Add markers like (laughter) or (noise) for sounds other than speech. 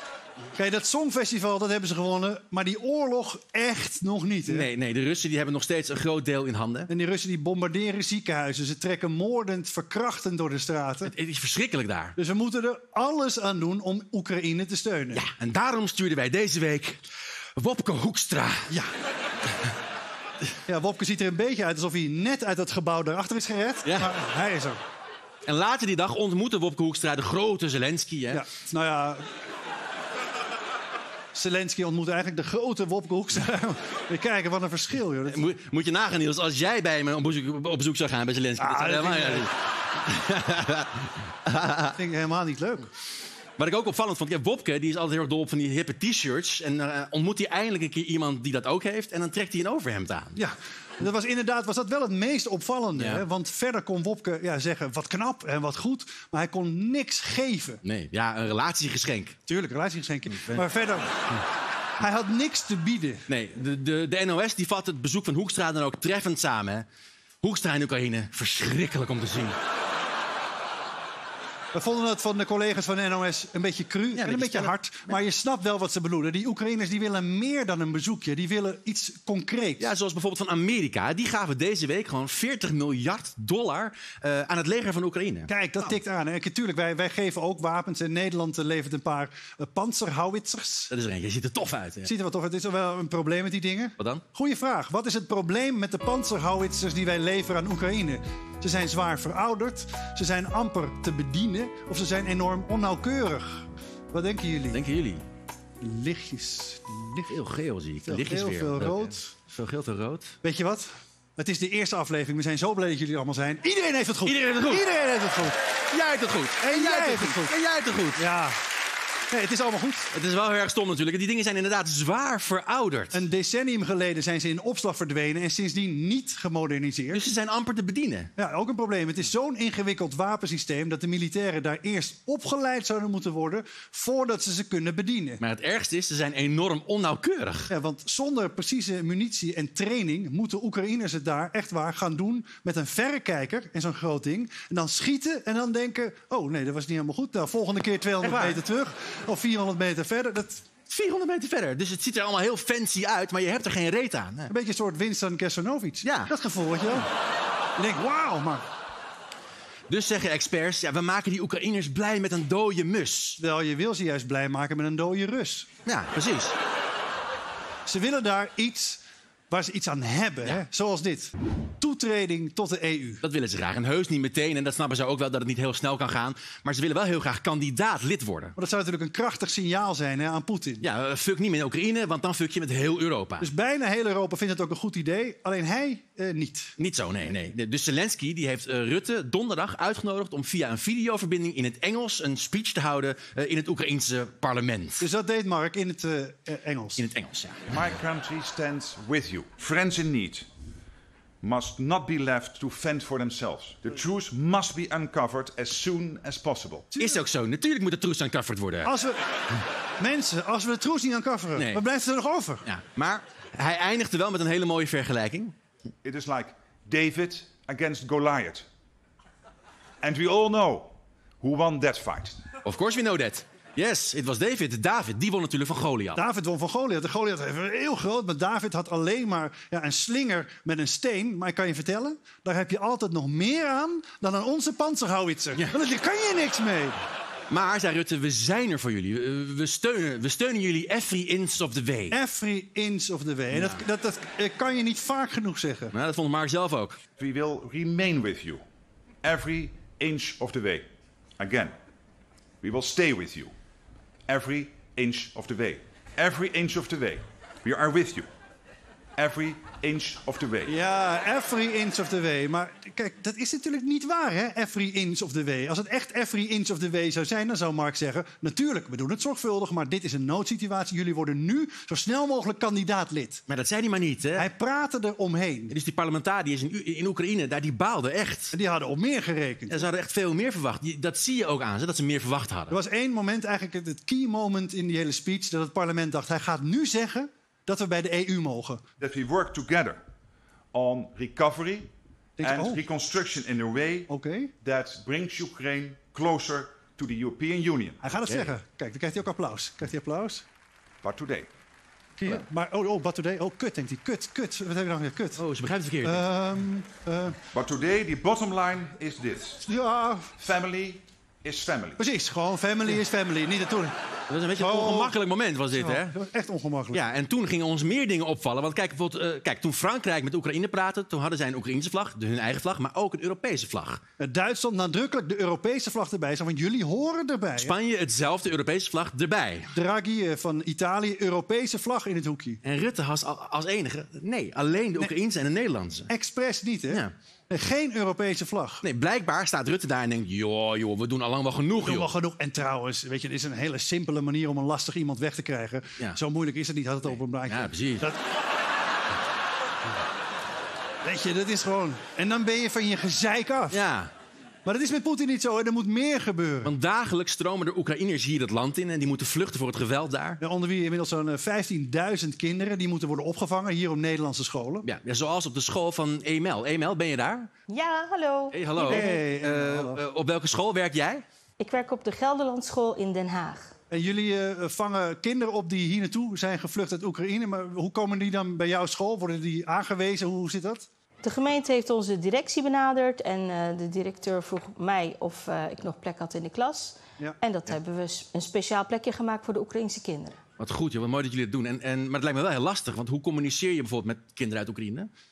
Kijk, dat Songfestival, dat hebben ze gewonnen. Maar die oorlog echt nog niet. Hè? Nee, nee, de Russen die hebben nog steeds een groot deel in handen. En die Russen die bombarderen ziekenhuizen. Ze trekken moordend, verkrachtend door de straten. Het is verschrikkelijk daar. Dus we moeten er alles aan doen om Oekraïne te steunen. Ja, en daarom stuurden wij deze week Wopke Hoekstra. Ja. Ja, Wopke ziet er een beetje uit alsof hij net uit dat gebouw daarachter is gered. Ja. Maar hij is er. En later die dag ontmoette Wopke Hoekstra de grote Zelensky. Hè? Ja. Nou ja... Zelensky ontmoet eigenlijk de grote Wopke Hoekstra. (laughs) We kijken, wat een verschil, joh. Dat- Moe- moet je nagaan, Niels, als jij bij me op bezoek, op bezoek zou gaan bij Zelensky. Ah, dat zou dat helemaal vind ik niet- vind ik helemaal niet leuk. Wat ik ook opvallend vond, ja, Wopke die is altijd heel erg dol op van die hippe t-shirts. En eh, ontmoet hij eindelijk een keer iemand die dat ook heeft. En dan trekt hij een overhemd aan. Ja, dat was inderdaad was dat wel het meest opvallende. Ja. Hè? Want verder kon Wopke ja, zeggen wat knap en wat goed. Maar hij kon niks geven. Nee, ja, een relatiegeschenk. Tuurlijk, relatiegeschenkje. Maar verder, hij had niks te bieden. Nee, de, de, de NOS die vat het bezoek van Hoekstra dan ook treffend samen. Hè? Hoekstra in Oekraïne, verschrikkelijk om te zien. We vonden dat van de collega's van de NOS een beetje cru en een beetje beetje stellig. hard. Maar je snapt wel wat ze bedoelen. Die Oekraïners die willen meer dan een bezoekje. Die willen iets concreets. Ja, zoals bijvoorbeeld van Amerika. Die gaven deze week gewoon 40 miljard dollar eh, aan het leger van Oekraïne. Kijk, dat tikt aan. En natuurlijk, wij, wij geven ook wapens. En Nederland eh, levert een paar eh, panzerhauwitsers. Dat is er eentje, ziet er tof uit. Hè? Ziet er wat toch? Het is wel een probleem met die dingen. Wat dan? Goeie vraag. Wat is het probleem met de panzerhouwitsers die wij leveren aan Oekraïne? Ze zijn zwaar verouderd, ze zijn amper te bedienen of ze zijn enorm onnauwkeurig. Wat denken jullie? Denken jullie? Lichtjes. lichtjes. Heel geel zie ik. Veel Lichtjes geel, weer. veel Leuk, hè? rood. Veel geel, veel rood. Weet je wat? Het is de eerste aflevering. We zijn zo blij dat jullie er allemaal zijn. Iedereen heeft het goed. Iedereen heeft het goed. Iedereen heeft het goed. Jij hebt het goed. En jij hebt het goed. En jij hebt het goed. Ja. Nee, het is allemaal goed. Het is wel heel erg stom natuurlijk. Die dingen zijn inderdaad zwaar verouderd. Een decennium geleden zijn ze in opslag verdwenen en sindsdien niet gemoderniseerd. Dus ze zijn amper te bedienen. Ja, ook een probleem. Het is zo'n ingewikkeld wapensysteem dat de militairen daar eerst opgeleid zouden moeten worden voordat ze ze kunnen bedienen. Maar het ergste is, ze zijn enorm onnauwkeurig. Ja, want zonder precieze munitie en training moeten Oekraïners het daar echt waar gaan doen met een verrekijker en zo'n groot ding. En dan schieten en dan denken: oh nee, dat was niet helemaal goed. Nou, volgende keer 200 Echt waar? meter terug of 400 meter verder. Dat is 400 meter verder. Dus het ziet er allemaal heel fancy uit, maar je hebt er geen reet aan. Nee. een beetje een soort Winston Kersanovic. Ja. Dat gevoel, weet je wel. Je denkt: wauw, maar Dus zeggen experts, ja, we maken die Oekraïners blij met een dode mus. Terwijl je wil ze juist blij maken met een dode Rus. Ja, precies. Ze willen daar iets waar ze iets aan hebben. Hè? Zoals dit. Toetreding tot de E EU. Dat willen ze graag. En heus niet meteen. En dat snappen ze ook wel dat het niet heel snel kan gaan. Maar ze willen wel heel graag kandidaat lid worden. Maar dat zou natuurlijk een krachtig signaal zijn hè, aan Poetin. Ja, eh, fuck niet met Oekraïne, want dan fuck je met heel Europa. Dus bijna heel Europa vindt het ook een goed idee. Alleen hij eh, niet. Niet zo, nee, nee. Dus Zelensky die heeft eh, Rutte donderdag uitgenodigd om via een videoverbinding in het Engels een speech te houden eh, in het Oekraïense parlement. Dus dat deed Mark in het eh, eh, Engels. In het Engels, ja. My country stands with you. Friends in need must not be left to fend for themselves. The truth must be uncovered as soon as possible. Is ook zo. Natuurlijk moet de troes aan Kaffert worden. Als we, mensen, als we de troes niet aan kafferen, Nee. wat blijft er nog over? Ja. Maar hij eindigde wel met een hele mooie vergelijking. It is like David against Goliath. And we all know who won that fight. Of course we know that. Yes, it was David. David, die won natuurlijk van Goliath. David won van Goliath. De Goliath was heel groot, maar David had alleen maar ja, een slinger met een steen. Maar ik kan je vertellen, daar heb je altijd nog meer aan dan aan onze panzerhauwitser. Want daar kan je niks mee. Maar, zei Rutte, we zijn er voor jullie. Eh, We steunen, we steunen jullie every inch of the way. Every inch of the way. En dat, dat, dat eh, kan je niet vaak genoeg zeggen. Nou, dat vond Mark zelf ook. We will remain with you every inch of the way. Again, we will stay with you every inch of the way. Every inch of the way. We are with you every inch of the way. Ja, every inch of the way. Maar kijk, dat is natuurlijk niet waar, hè? Every inch of the way. Als het echt every inch of the way zou zijn, dan zou Mark zeggen... natuurlijk, we doen het zorgvuldig, maar dit is een noodsituatie. Jullie worden nu zo snel mogelijk kandidaat-lid. Maar dat zei hij maar niet, hè? Hij praatte er omheen. Dus die parlementariërs in, U- in Oekraïne, daar, die baalden echt. En die hadden op meer gerekend. Ja, ze hadden echt veel meer verwacht. Die- Dat zie je ook aan ze, dat ze meer verwacht Er hadden. was één moment, eigenlijk het- het key moment in die hele speech... dat het parlement dacht, hij gaat nu zeggen dat we bij de EU mogen. That we work together on recovery Think- and oh. reconstruction in a way Oké, that brings Ukraine closer to the European Union. hij gaat het zeggen. Kijk, dan krijgt hij ook applaus. Krijgt hij applaus? But today, Zie je? Maar, oh, oh, what today? Oh, kut, denkt hij. Kut, kut. Wat heb ik nou weer? Kut. Oh, ze begrijpt het verkeerd. Ehm, eh, but today the bottom line is this: ja, family is family. precies. Gewoon family is family. Niet naartoe. dat was een beetje een oh. ongemakkelijk moment, was dit, hè? Dat was echt ongemakkelijk. Ja, en toen gingen ons meer dingen opvallen. Want kijk, bijvoorbeeld, eh, kijk, toen Frankrijk met Oekraïne praatte... toen hadden zij een Oekraïnse vlag, de- hun eigen vlag... maar ook een Europese vlag. Eh, Duitsland nadrukkelijk de Europese vlag erbij. Zo, want jullie horen erbij. hè? Spanje hetzelfde Europese vlag erbij. Draghi eh, van Italië, Europese vlag in het hoekje. En Rutte had al- als enige... Nee, alleen de Oekraïense en de Nederlandse. Expres niet, hè? Ja. Nee, Geen Europese vlag. Nee, blijkbaar staat Rutte daar en denkt... joh, joh, we doen allang wel genoeg, Doe wel joh. genoeg. En trouwens, weet je, het is een hele simpele manier om een lastig iemand weg te krijgen. Ja. Zo moeilijk is het niet, had het op een blaadje. Ja, precies. Dat- Weet je, dat is gewoon... En dan ben je van je gezeik af. Ja, Maar dat is met Poetin niet zo. hè. Er moet meer gebeuren. want dagelijks stromen er Oekraïners hier het land in... en die moeten vluchten voor het geweld daar. Ja, Onder wie inmiddels zo'n eh, 15.000 kinderen. Die moeten worden opgevangen hier op Nederlandse scholen. Ja, ja, zoals op de school van E Emel. Emel, ben je daar? Ja, hallo. Hey, hallo. Hey, Eh, eh, op welke school werk jij? Ik werk op de Gelderlandschool in Den Haag. En jullie eh, vangen kinderen op die hier naartoe zijn gevlucht uit Oekraïne. Maar hoe komen die dan bij jouw school? Worden die aangewezen? Hoe zit dat? De gemeente heeft onze directie benaderd en eh, de directeur vroeg mij of eh, ik nog plek had in de klas. Ja. En dat hebben we s- een speciaal plekje gemaakt voor de Oekraïnse kinderen. Wat goed, joh. Wat mooi dat jullie dat doen. En, en, maar het lijkt me wel heel lastig. Want hoe communiceer je bijvoorbeeld met kinderen uit Oekraïne?